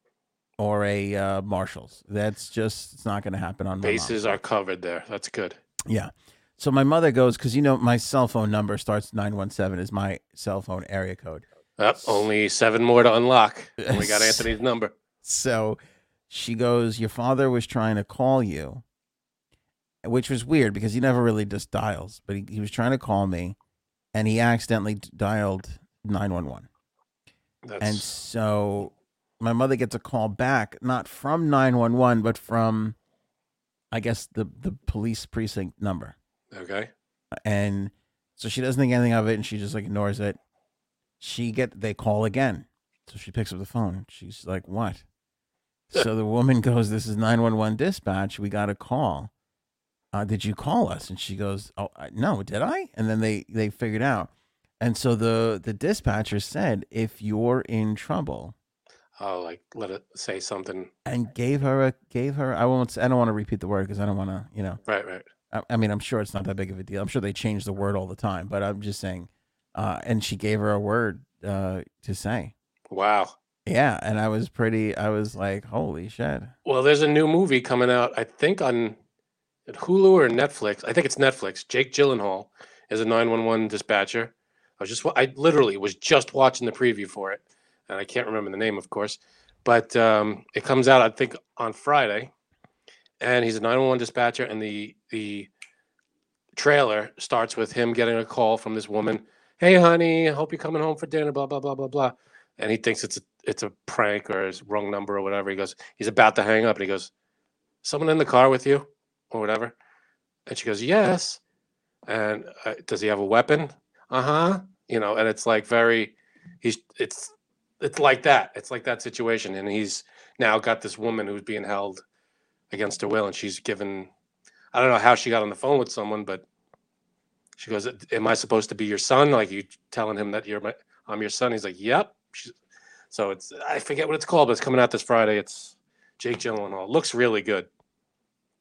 or a uh, Marshalls. That's just it's not going to happen on my mom. Bases are covered there. That's good. Yeah. So my mother goes because you know my cell phone number starts nine one seven is my cell phone area code. Up, only seven more to unlock. And we got Yes. Anthony's number. So she goes, Your father was trying to call you, which was weird because he never really just dials, but he, he was trying to call me and he accidentally d- dialed 911. That's And so my mother gets a call back, not from 911, but from, I guess, the, the police precinct number. okay. And so she doesn't think anything of it and she just like ignores it. She get they call again. So she picks up the phone. She's like, "What?" so the woman goes, "This is 911 dispatch. We got a call. Uh, did you call us?" And she goes, "Oh, I, no, did I?" And then they they figured out. And so the the dispatcher said, "If you're in trouble," Oh, like let it say something. and gave her a gave her I won't say- I don't want to repeat the word because I don't want to, you know. Right, right. I, I mean, I'm sure it's not that big of a deal. I'm sure they change the word all the time, but I'm just saying. Uh, and she gave her a word uh, to say. Wow. Yeah, and I was pretty. I was like, "Holy shit!" Well, there's a new movie coming out, I think on at Hulu or Netflix. I think it's Netflix. Jake Gyllenhaal as a 911 dispatcher. I was just, wa- I literally was just watching the preview for it, and I can't remember the name, of course, but um, it comes out I think on Friday, and he's a 911 dispatcher, and the the trailer starts with him getting a call from this woman. Hey, honey, I hope you're coming home for dinner. Blah blah blah blah blah. And he thinks it's a it's a prank or his wrong number or whatever. He goes, he's about to hang up, and he goes, "Someone in the car with you, or whatever." And she goes, "Yes." And uh, does he have a weapon? Uh huh. You know, and it's like very, he's it's it's like that. It's like that situation, and he's now got this woman who's being held against her will, and she's given. I don't know how she got on the phone with someone, but she goes, "Am I supposed to be your son? Like you telling him that you're my, I'm your son?" He's like, "Yep." She's, so it's I forget what it's called, but it's coming out this Friday. It's Jake Gyllenhaal. Looks really good.